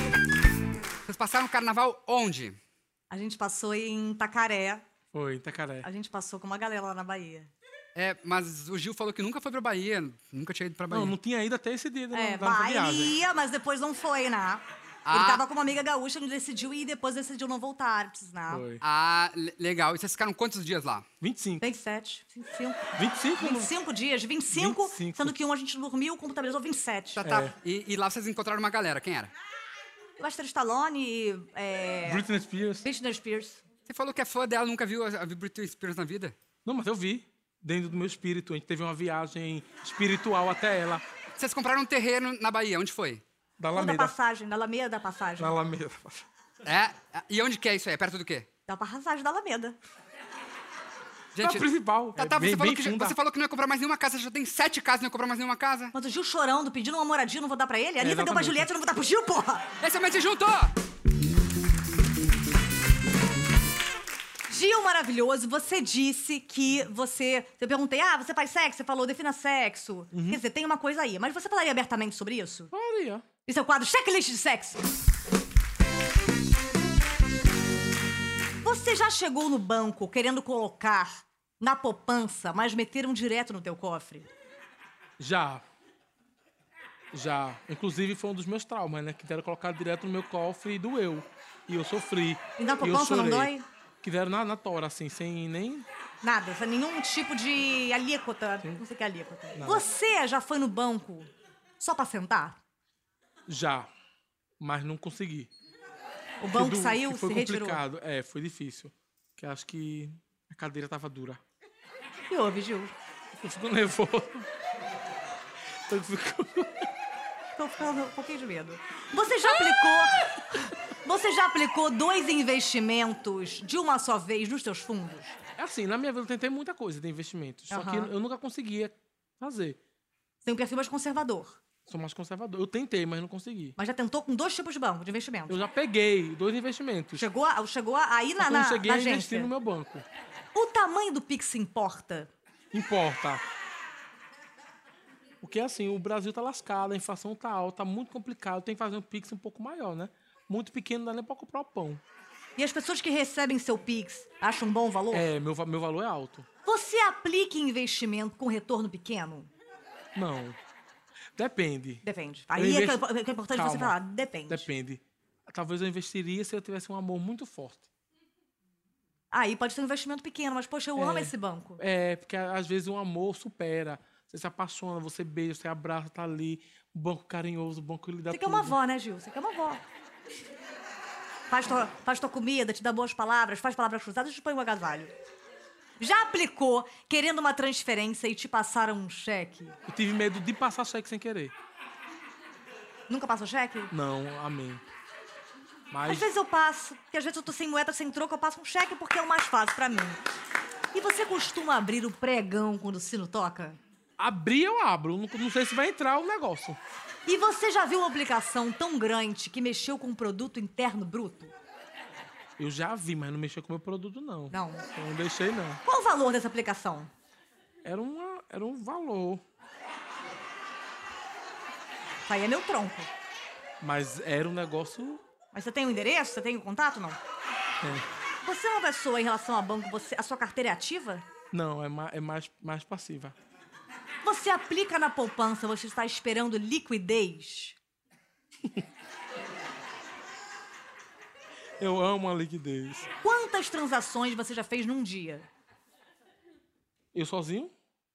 Vocês passaram o carnaval onde? A gente passou em Tacaré. Foi, Itacaré. A gente passou com uma galera lá na Bahia. É, mas o Gil falou que nunca foi pra Bahia, nunca tinha ido pra Bahia. Não, não tinha ido até esse dia da, É, da nossa vai, ele viagem. ia, mas depois não foi, né? Ele Ah. tava com uma amiga gaúcha, ele decidiu ir e depois decidiu não voltar, né? Foi. Ah, le- legal. E vocês ficaram quantos dias lá? 25. 27, 25, 25? 25 dias, 25, 25. sendo que um a gente dormiu, contabilizou 27. Tá, tá. É. E, e lá vocês encontraram uma galera. Quem era? Lester Stallone, é, Britney Spears. Britney Spears. Você falou que é fã dela, nunca viu a a Britney Spears na vida? Não, mas eu vi. Dentro do meu espírito. A gente teve uma viagem espiritual até ela. Vocês compraram um terreno na Bahia, onde foi? Da Ou da Alameda. passagem, da Alameda da passagem. Da Alameda. É? E onde que é isso aí? É perto do quê? Da passagem da Alameda. Da principal. Tatá, É Tá, você, bem- falou bem que já- funda. você falou que não ia comprar mais nenhuma casa, já tem sete casas, não ia comprar mais nenhuma casa. Mas o Gil chorando, pedindo uma moradia, eu não vou dar pra ele? A Anitta deu pra É, exatamente. Juliette, eu não vou dar pro Gil, porra! Esse é o Mente Junto! Gil maravilhoso, você disse que você. Eu perguntei, ah, você faz sexo? Você falou, defina sexo. Uhum. Quer dizer, tem uma coisa aí. Mas você falaria abertamente sobre isso? Olha. Esse é o quadro Checklist de Sexo. Você já chegou no banco querendo colocar na poupança, mas meteram direto no teu cofre? Já. Já. Inclusive foi um dos meus traumas, né? Quiseram colocar direto no meu cofre e doeu. E eu sofri. E na eu poupança não chorei. dói? Quiseram na, na tora, assim, sem nem. Nada, sem nenhum tipo de alíquota. Não sei o que é alíquota. Você já foi no banco só pra sentar? Já. Mas não consegui. O banco Que du- saiu, que se foi retirou. complicado. É, foi difícil. Porque acho que a cadeira tava dura. E houve, Gil? Eu fico nervoso. Eu fico... Tô ficando um pouquinho de medo. Você já aplicou. Você já aplicou dois investimentos de uma só vez nos teus fundos? É assim, na minha vida eu tentei muita coisa de investimento. Só que Aham. eu nunca conseguia fazer. Tem um perfil mais conservador. Sou mais conservador. Eu tentei, mas não consegui. Mas já tentou com dois tipos de banco de investimento. Eu já peguei dois investimentos. Chegou, a, chegou a, aí na, Quando na, eu cheguei na a investir agência. no meu banco. O tamanho do Pix importa? Importa. Porque assim, o Brasil tá lascado, a inflação tá alta, tá muito complicado, tem que fazer um Pix um pouco maior, né? Muito pequeno não dá nem pra comprar o pão. e as pessoas que recebem seu Pix acham um bom valor, É, meu, va- meu valor é alto. você aplica em investimento com retorno pequeno? Não. Depende. Depende. Eu Aí é que é, investi- que é importante você Calma. falar, depende. Depende. Talvez eu investiria se eu tivesse um amor muito forte. Aí pode ser um investimento pequeno, mas poxa, eu amo É. esse banco. É, porque a- às vezes o amor supera. Você se apaixona, você beija, você abraça, tá ali. O banco carinhoso, o banco que lhe dá Você quer uma tudo. avó, né, Gil? Você quer uma avó. Faz tua, faz tua comida, te dá boas palavras, faz palavras cruzadas e te põe um agasalho. Já aplicou querendo uma transferência e te passaram um cheque? Eu tive medo de passar cheque sem querer. Nunca passou cheque? Não, amém. Às Mas vezes eu passo, porque às vezes eu tô sem moeda, sem troco, eu passo um cheque porque é o mais fácil pra mim. E você costuma abrir o pregão quando o sino toca? abrir eu abro. Não, não sei se vai entrar o negócio. E você já viu uma aplicação tão grande que mexeu com o produto interno bruto? Eu já vi, mas não mexeu com o meu produto, não. Não. Eu não deixei, não. Qual o valor dessa aplicação? Era, uma, era um valor. Isso Aí é meu tronco. Mas era um negócio. Mas você tem o endereço? Você tem o contato? Não. é. Você é uma pessoa em relação a banco, você, a sua carteira é ativa? Não, é, ma, é mais, mais passiva. Você aplica na poupança, você está esperando liquidez? Eu amo a liquidez. Quantas transações você já fez num dia? Eu sozinho?